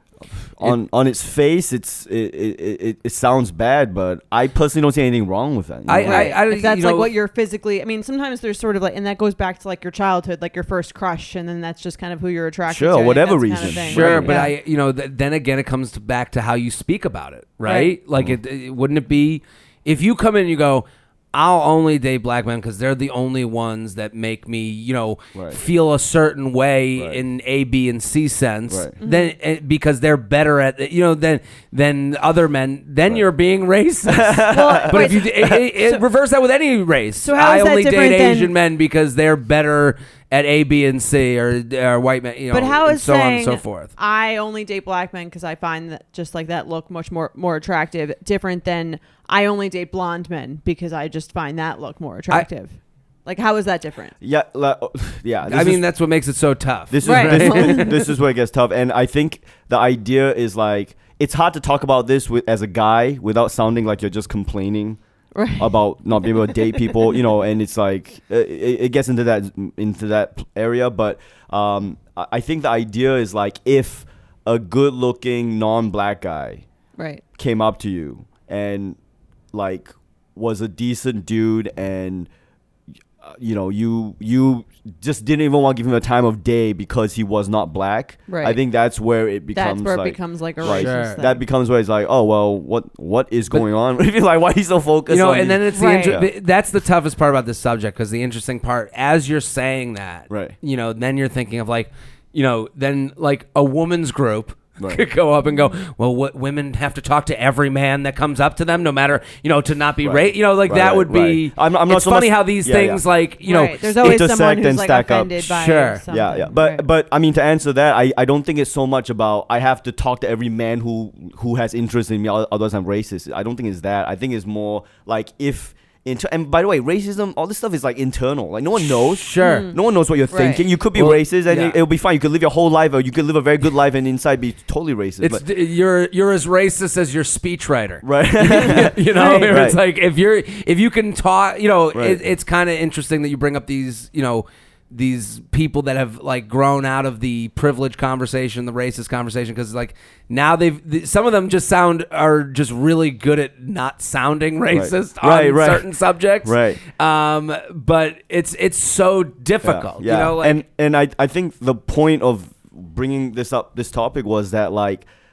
on on its face, it's it, it it it sounds bad, but I personally don't see anything wrong with that. you know? I- I- if that's you like know- what you're physically, I mean, sometimes there's sort of like, and that goes back to like your childhood, like your first crush, and then that's just kind of who you're attracted Sure, to. I think whatever that's the kind of reason. thing. Sure, Right. but Yeah. I, you know, th- then again, it comes to back to how you speak about it, right? Right. Like, it, it- wouldn't it be if you come in and you go, "I'll only date black men because they're the only ones that make me, you know, Right. feel a certain way Right. in A, B, and C sense." Right. Mm-hmm. Then eh, because they're better at, it, you know, than than other men, then you're being racist. but if you d- it, it, it reverse that with any race, So how I is that only date different than- Asian men because they're better at A, B, and C, or, or white men, you know, But how and is so on and so saying forth. I only date black men because I find that just like that look much more more attractive, different than I only date blonde men because I just find that look more attractive. like, how is that different? yeah, like, yeah. this I is- mean, that's what makes it so tough. This is Right. this, this is where it gets tough, and I think the idea is like it's hard to talk about this with as a guy without sounding like you're just complaining Right. about not being able to date people, you know. And it's like uh, it, it gets into that into that area, but um, I I think the idea is like if a good-looking non-black guy Right. came up to you and like was a decent dude and uh, you know, you you just didn't even want to give him a time of day because he was not black. Right. I think that's where it That's becomes. where it like, becomes like a like, racist Sure. thing. That becomes where it's like, oh well, what what is But- going on? like, why are you so focused? you know, on and the- then it's Right. the inter- Yeah. th- that's the toughest part about this subject because the interesting part, as you're saying that, Right. You know, then you're thinking of like, you know, then like a woman's group. Right. Could go up and go. Well, what women have to talk to every man that comes up to them, no matter you know to not be Right. ra- You know, like Right, that right, would be. right. I'm- I'm not it's so funny much- how these yeah, yeah. things, like you know, Right. There's always someone intersect who's and like stack up. offended by Sure. something. yeah, yeah, but Right. but I mean to answer that, I, I don't think it's so much about I have to talk to every man who who has interest in me, oth- otherwise I'm racist. I don't think it's that. I think it's more like if inter- and by the way, racism, all this stuff is like internal. Like no one knows. Sure. Mm. no one knows what you're Right. thinking. You could be Well, racist, and yeah. it, will be fine. You could live your whole life, or you could live a very good life, and inside be totally racist. it's but- d- you're you're as racist as your speechwriter. right. you know, Right. it's Right. like if you're if you can talk, you know, Right. it, it's kind of interesting that you bring up these, you know, these people that have like grown out of the privilege conversation, the racist conversation, because like now they've th- some of them just sound are just really good at not sounding racist on Right, right. certain subjects, Right. Um, but it's it's so difficult, you know, like and and I I think the point of bringing this up this topic was that like